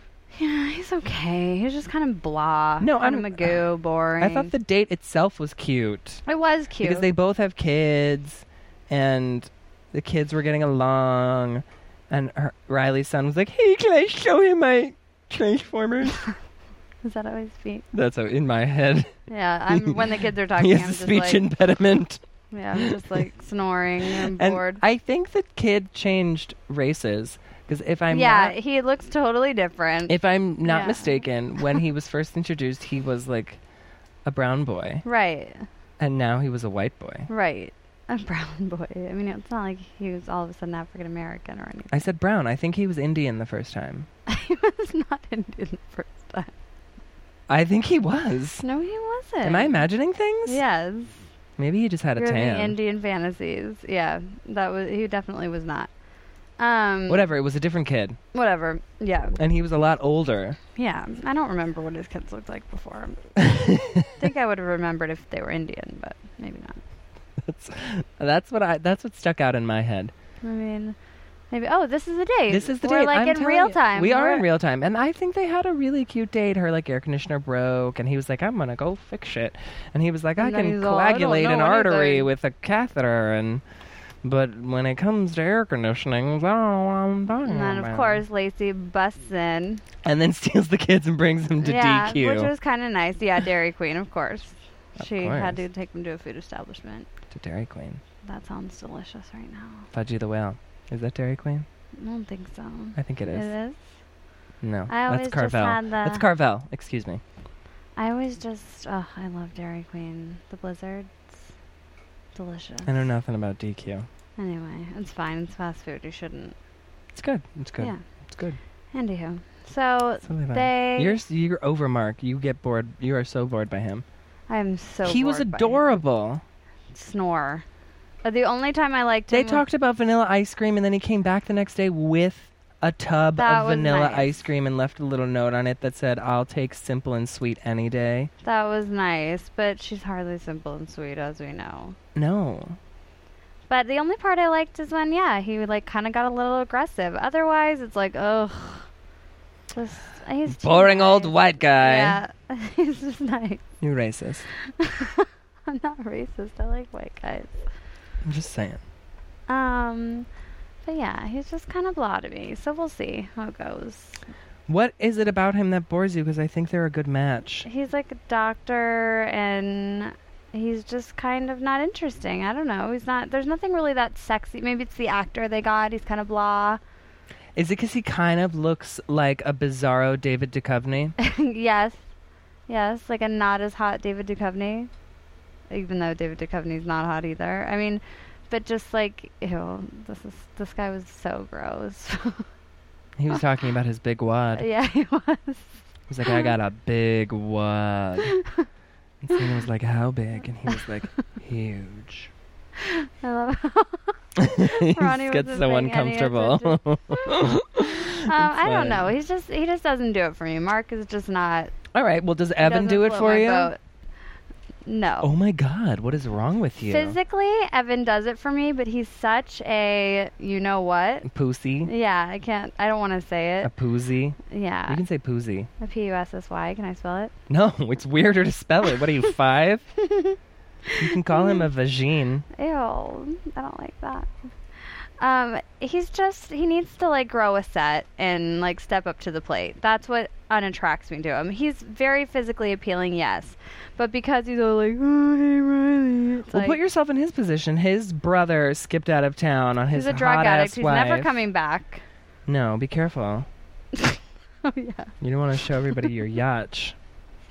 yeah, he's okay. He's just kind of blah. No, kind I'm- of magoo, boring. I thought the date itself was cute it was cute. because they both have kids, and the kids were getting along, and her, Riley's son was like, "Hey, can I show him my Transformers?" Is that always speak? That's how in my head. Yeah, I'm when the kids are he talking, I'm has a just speech like impediment, yeah, I'm just like snoring and and bored. I think the kid changed races because if I'm yeah, not, he looks totally different. if I'm not Yeah. mistaken, when he was first introduced, he was like a brown boy, right, and now he was a white boy. right. A brown boy. I mean, it's not like he was all of a sudden African American or anything. I said brown. I think he was Indian the first time. he was not Indian the first time. I think he was. No, he wasn't. Am I imagining things? Yes. Maybe he just had a You're tan. the Indian fantasies. Yeah, that was he definitely was not. Um, Whatever. It was a different kid, whatever. Yeah, and he was a lot older. yeah. I don't remember what his kids looked like before. I think I would have remembered if they were Indian, but maybe not. That's what I. That's what stuck out in my head. I mean, maybe. Oh, this is the date. This is the we're date. Like I'm in telling real you. time. We are We're- in real time, and I think they had a really cute date. Her like air conditioner broke, and he was like, "I'm gonna go fix it," and he was like, "I And then can he's all, "I don't coagulate an know artery anything." with a catheter," and but when it comes to air conditioning, I don't know what I'm talking And then of about." course Lacey busts in. and then steals the kids and brings them to yeah, DQ. which was kind of nice. Yeah, Dairy Queen, of course. she had course. to take them to a food establishment. to Dairy Queen. That sounds delicious right now. Fudgy the Whale. Is that Dairy Queen? I don't think so. I think it is. It is. No, I that's always just Carvel. had the- That's Carvel. Excuse me. I always just, oh, I love Dairy Queen. The blizzards, delicious. I know nothing about DQ. Anyway, it's fine. It's fast food. You shouldn't. It's good. It's good. Yeah. It's good. Anywho, so It's really fun. they. You're s- you're over Mark. You get bored. You are so bored by him. I'm so. he was bored by adorable. him. Snore. Uh, The only time I liked They him was- talked about vanilla ice cream, and then he came back the next day with a tub That of was vanilla nice. ice cream and left a little note on it that said, "I'll take simple and sweet any day." That was nice, but she's hardly simple and sweet, as we know. No, But the only part I liked is when, yeah, he like kind of got a little aggressive. Otherwise, it's like, ugh, just he's too boring old nice. white guy. Yeah, he's just nice. You're racist. I'm not racist. I like white guys. I'm just saying. Um, but yeah, he's just kind of blah to me. So we'll see how it goes. What is it about him that bores you? Because I think they're a good match. He's like a doctor, and he's just kind of not interesting. I don't know. He's not. There's nothing really that sexy. Maybe it's the actor they got. He's kind of blah. Is it because he kind of looks like a bizarro David Duchovny? yes, yes, like a not as hot David Duchovny, even though David Duchovny's not hot either. I mean, but just like ew, this is this guy was so gross. he was talking about his big wad. yeah, he was. He's like, I got a big wad. And Selena was like, How big? And he was like, Huge. I love he Ronnie just gets wasn't so paying any uncomfortable. Um, I funny. don't know. He's just he just doesn't do it for me. Mark is just not. All right, well, does Evan doesn't do it float for my you? boat. No. Oh my God, what is wrong with you? Physically, Evan does it for me, but he's such a you know what? Poosy. Yeah, I can't. I don't want to say A it. poosy. You Yeah, can say poosy. a p u s s y. Can I spell it? No, it's weirder to spell it. What are you, five? you can call him a vagine. Ew, I don't like that. Um, he's just he needs to like grow a set and like step up to the plate. That's what unattracts me to him. He's very physically appealing, yes, but because he's all like, oh, hey, Riley, it's Well, like, put yourself in his position. His brother skipped out of town on his he's a drug hot addict. ass He's wife. never coming back. No, be careful. Oh yeah, You don't want to show everybody your yacht.